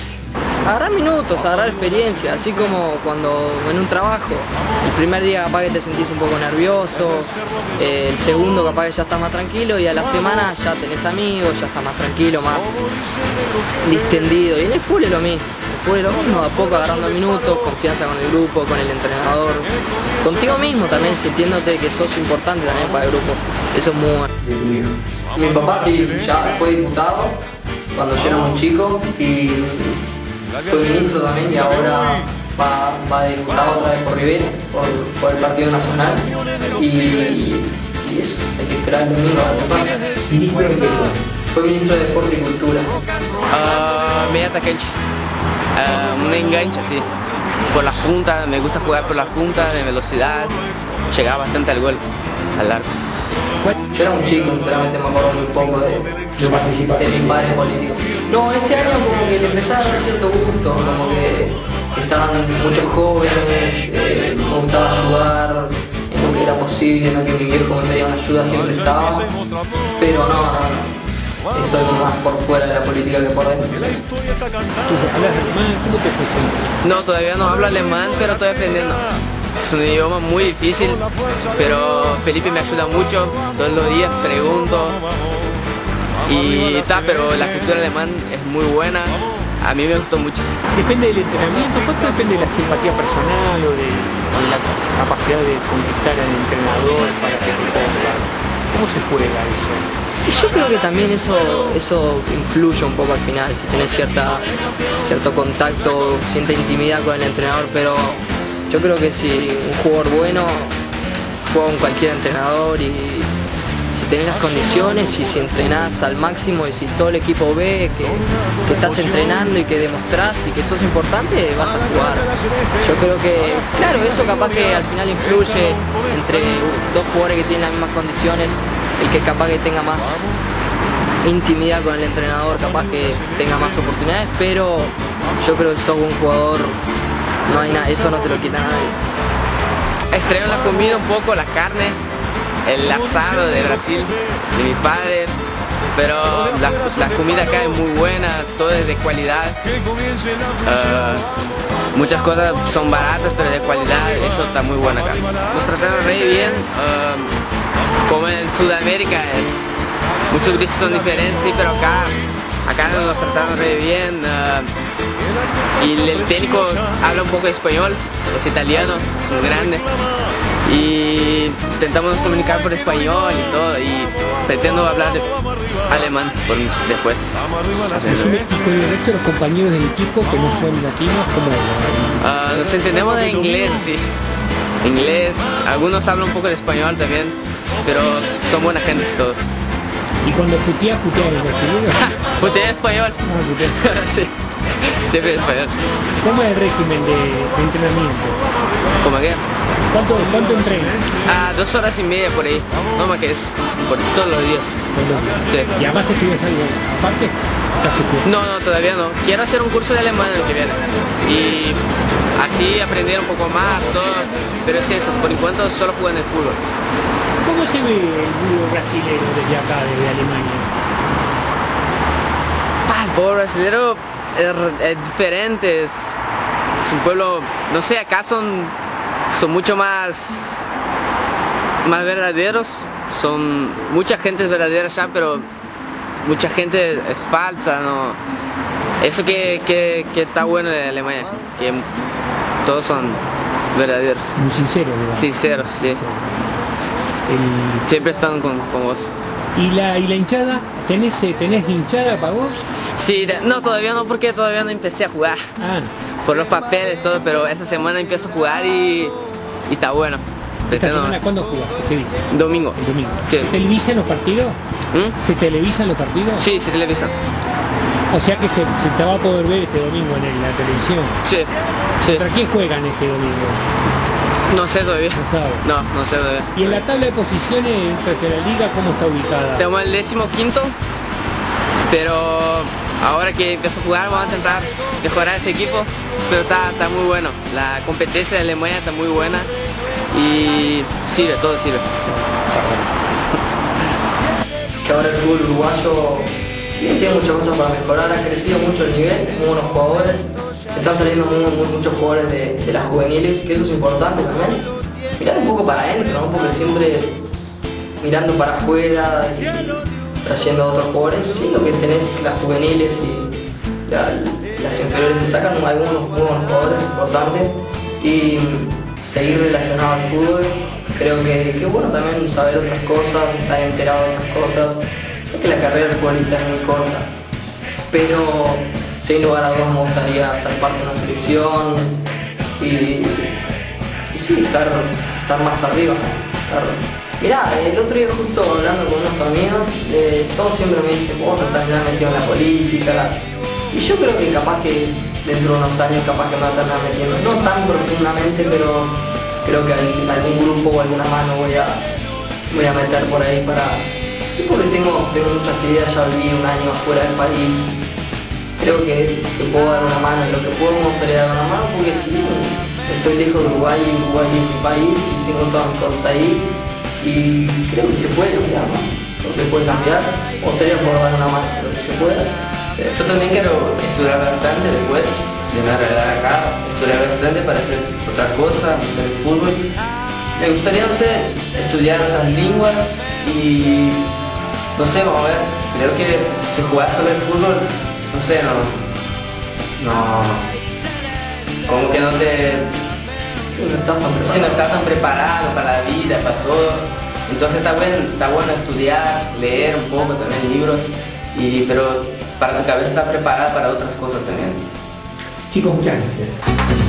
Agarrar minutos, agarrar experiencia, así como cuando en un trabajo, el primer día capaz que te sentís un poco nervioso, eh, el segundo capaz que ya estás más tranquilo y a la semana ya tenés amigos, ya estás más tranquilo, más distendido. Y en el fútbol es lo mismo, el fútbol es lo mismo, a poco agarrando minutos, confianza con el grupo, con el entrenador, contigo mismo también, sintiéndote que sos importante también para el grupo. Eso es muy bueno. Mi papá sí, ya fue diputado cuando yo era muy chico y fue ministro también y ahora va, va diputado otra vez por Rivera, por, por el Partido Nacional y, y eso, hay que esperar el domingo a ver qué pasa. ¿Ministro de qué fue? Fue ministro de Deporte y Cultura. Ah, media atacante. Ah, una engancha, sí. Por la punta, me gusta jugar por la punta, de velocidad. Llegaba bastante al gol, al arco. Yo era un chico, sinceramente me acuerdo muy poco de, ¿No participaste? de mi padre político. No, este año como que le empezaba a dar cierto gusto, como que estaban muchos jóvenes, eh, me gustaba ayudar en lo que era posible, en lo que mi viejo me pedía una ayuda siempre estaba, pero no, no, no. estoy más por fuera de la política que por dentro. Entonces, ¿hablas alemán? ¿Cómo te No, todavía no hablo alemán, pero estoy aprendiendo. Es un idioma muy difícil, pero Felipe me ayuda mucho. Todos los días pregunto. Y está, pero la cultura alemán es muy buena. A mí me gustó mucho. Depende del entrenamiento, ¿cuánto depende de la simpatía personal o de, de la capacidad de conquistar al entrenador para que te pueda jugar? ¿Cómo se juega eso? Y yo creo que también eso, eso influye un poco al final, si tenés cierta, cierto contacto, cierta intimidad con el entrenador, pero yo creo que si un jugador bueno juega con cualquier entrenador y si tenés las condiciones y si entrenás al máximo y si todo el equipo ve que, estás entrenando y que demostrás y que sos importante, vas a jugar. Yo creo que, claro, eso capaz que al final influye entre dos jugadores que tienen las mismas condiciones, el que capaz que tenga más intimidad con el entrenador, capaz que tenga más oportunidades, pero yo creo que sos un jugador no hay nada, eso no te lo quita nadie. Extraño la comida un poco, la carne, el asado de Brasil, de mi padre, pero la, comida acá es muy buena, todo es de calidad. Ah, muchas cosas son baratas, pero de calidad, eso está muy bueno acá. Nos trataron re bien, ah, como en Sudamérica, muchos grises son diferentes, pero acá, acá nos trataron re bien. ah, y el técnico habla un poco de español, es italiano, es muy grande. Y intentamos comunicar por español y todo, y pretendo hablar de alemán por, después. Con el resto de los compañeros del equipo que no son latinos, ¿cómo hablan? Ah, nos entendemos de inglés, sí. Inglés, algunos hablan un poco de español también, pero son buena gente todos. Y cuando puteas, puteas en brasileño. Es español. Ah, sí, siempre español. ¿Cómo es el régimen de, de entrenamiento? ¿Cómo que? ¿Cuánto, cuánto entrenas? Ah, dos horas y media por ahí, no más que eso, por todos los días. Sí. Y además estudias algo aparte. No, no, todavía no. Quiero hacer un curso de alemán el que viene. Y así aprender un poco más, todo. Pero es eso, por enquanto solo juego en el fútbol. ¿Cómo se ve el fútbol brasileño desde acá, desde Alemania? Pa, el pueblo brasileño es, es diferente, es, es un pueblo, no sé, acá son, son mucho más, más verdaderos, son mucha gente es verdadera allá, pero mucha gente es falsa, ¿no? Eso que, que, que está bueno de Alemania, que todos son verdaderos, Muy sincero, digamos. sinceros, sí. Sincero. El- Siempre están con, con vos. ¿Y la, ¿Y la hinchada? ¿Tenés, eh, ¿Tenés hinchada para vos? Sí, de- no, todavía no, porque todavía no empecé a jugar. Ah, por los papeles, todo, pero esta semana empiezo a jugar y, y está bueno. ¿esta Pretendo- semana cuándo jugás? ¿Qué día? Domingo. El domingo. Sí. ¿Se televisan los partidos? ¿Mm? ¿Se televisan los partidos? Sí, sí, televisa. O sea que se, se te va a poder ver este domingo en el- la televisión. Sí, sí. ¿Para quién juegan este domingo? No sé todavía. No sabe. No, no sé todavía. Y en la tabla de posiciones entre la liga, ¿cómo está ubicada? Tenemos el décimo quinto, pero ahora que empiezo a jugar vamos a intentar mejorar ese equipo, pero está, está muy bueno. La competencia de Alemania está muy buena y sirve, todo sirve. que ahora el fútbol uruguayo, si tiene muchas cosas para mejorar, ha crecido mucho el nivel, muy buenos jugadores, están saliendo muchos jugadores de, las juveniles, que eso es importante también. Mirar un poco para adentro, porque siempre mirando para afuera trayendo a otros jugadores, siendo que tenés las juveniles y la- las inferiores que sacan algunos buenos jugadores importantes y seguir relacionado al fútbol. Creo que, es bueno también saber otras cosas, estar enterado de otras cosas. Sé que la carrera del futbolista es muy corta, pero sin lugar a dudas me gustaría ser parte de una selección y, y sí, estar, estar más arriba. estar- Mirá, el otro día justo hablando con unos amigos, eh, todos siempre me dicen, vos no estás metido en la política. Y yo creo que capaz que dentro de unos años capaz que me voy a terminar metiendo, no tan profundamente, pero creo que al- algún grupo o alguna mano voy a, voy a meter por ahí para... Sí, porque tengo, tengo muchas ideas, ya viví un año afuera del país, creo que, puedo dar una mano, en lo que puedo me dar una mano porque si estoy lejos de Uruguay Uruguay es mi país y tengo todas mis cosas ahí y creo que se puede cambiar, ¿no? Todo se puede cambiar, o sería por dar una mano, lo que se pueda. Sí. Yo también quiero estudiar bastante después de la realidad acá, estudiar bastante para hacer otra cosa, sé, el fútbol. Me gustaría, no sé, estudiar otras lenguas y no sé, vamos a ver, creo que si jugás solo el fútbol, no sé, no, no, como que no te, si no estás tan preparado para la vida, para todo. Entonces está bueno, está bueno estudiar, leer un poco también libros, y, pero para tu cabeza está preparada para otras cosas también. Chicos, muchas gracias.